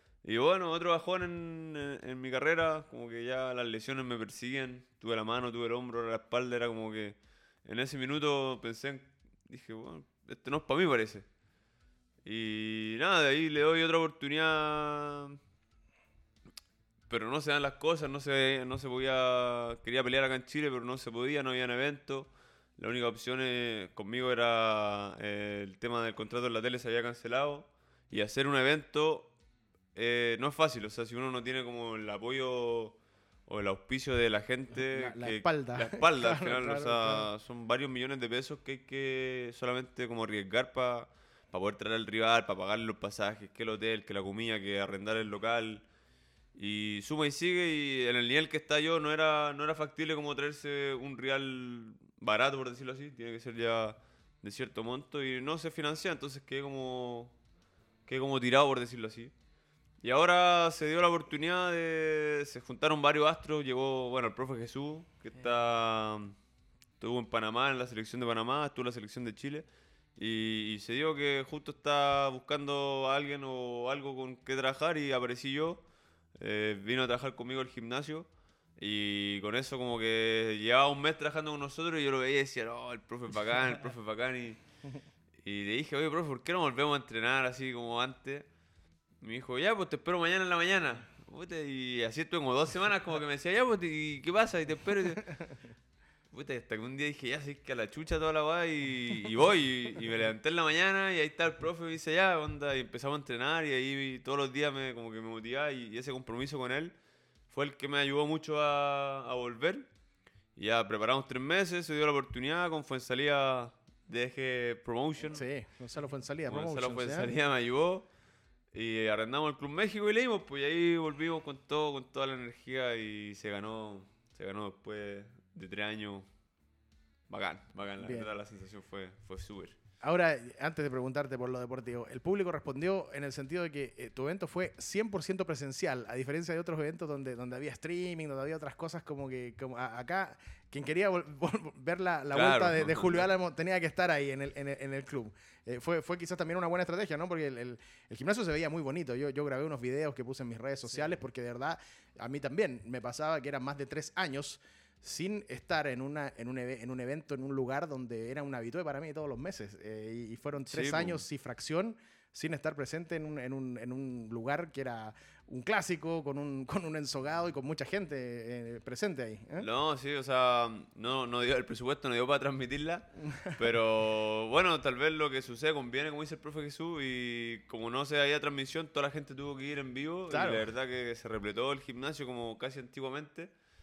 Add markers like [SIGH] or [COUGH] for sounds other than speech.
Y bueno, otro bajón en, en- en mi carrera, como que ya las lesiones me persiguen, tuve la mano, tuve el hombro, la espalda, era como que en ese minuto pensé, en- dije, bueno, esto no es para mí parece. Y nada, de ahí le doy otra oportunidad, pero no se dan las cosas, no se, no se podía, quería pelear acá en Chile, pero no se podía, no habían eventos. La única opción eh, conmigo era eh, el tema del contrato en la tele se había cancelado y hacer un evento eh, no es fácil, o sea, si uno no tiene como el apoyo o el auspicio de la gente, La- la que- espalda. la espalda al Claro, final, claro, o sea, claro. son varios millones de pesos que hay que solamente como arriesgar para poder traer al rival, para pagarle los pasajes, que el hotel, que la comida, que arrendar el local. Y suma y sigue y en el nivel que está yo no era, no era factible como traerse un real barato, por decirlo así. Tiene que ser ya de cierto monto y no se financia, entonces quedé como, quedé como tirado, por decirlo así. Y ahora se dio la oportunidad de... Se juntaron varios astros, llegó, bueno, el profe Jesús, que está... Estuvo en Panamá, en la selección de Panamá, estuvo en la selección de Chile. Y, y se dio que justo está buscando a alguien o algo con que trabajar y aparecí yo. Eh, vino a trabajar conmigo al gimnasio. Y con eso como que llevaba un mes trabajando con nosotros y yo lo veía y decía, no, el profe es bacán, el profe es bacán. Y, [LAUGHS] y le dije, oye, profe, ¿por qué no volvemos a entrenar así como antes? Me dijo, ya, pues te espero mañana en la mañana. Puta, Y así estuve como dos semanas como que me decía, ya, pues, ¿y qué pasa? Y te espero. y te- Puta, hasta que un día dije, ya, sí, que a la chucha toda la weá y, y voy. Y, y me levanté en la mañana y ahí está el profe y dice, ya, onda, y empezamos a entrenar y ahí todos los días me, como que me motivaba y, ese compromiso con él fue el que me ayudó mucho a, a volver. Y ya preparamos tres meses, se dio la oportunidad con Fuensalía DG Promotion. Sí, Gonzalo fue en salida. Gonzalo Fuensalía me ayudó y arrendamos el Club México y leímos, pues y ahí volvimos con todo, con toda la energía y se ganó, se ganó después de tres años. Bacán, bacán, la Bien. verdad la sensación fue, fue súper. Ahora, antes de preguntarte por lo deportivo, el público respondió en el sentido de que eh, tu evento fue 100% presencial, a diferencia de otros eventos donde, donde había streaming, donde había otras cosas como que como a- acá, quien quería ver la, la Claro. vuelta de, de Julio Álamo tenía que estar ahí en el, en el, en el club. Eh, fue, fue quizás también una buena estrategia, ¿no? Porque el, el- el gimnasio se veía muy bonito. Yo, yo grabé unos videos que puse en mis redes sociales porque de verdad a mí también me pasaba que eran más de tres años sin estar en, una, en, un, en un evento, en un lugar donde era un habitué para mí todos los meses. Eh, y, y fueron tres Sí, po. años y fracción sin estar presente en un, en un- en un lugar que era un clásico, con un, [LAUGHS] con un ensogado y con mucha gente eh, presente ahí. ¿eh? No, sí, o sea, no, no dio, el presupuesto no dio para transmitirla, [LAUGHS] pero bueno, tal vez lo que sucede conviene, como dice el profe Jesús, y como no se había transmisión, toda la gente tuvo que ir en vivo, Claro. y la verdad que se repletó el gimnasio como casi antiguamente,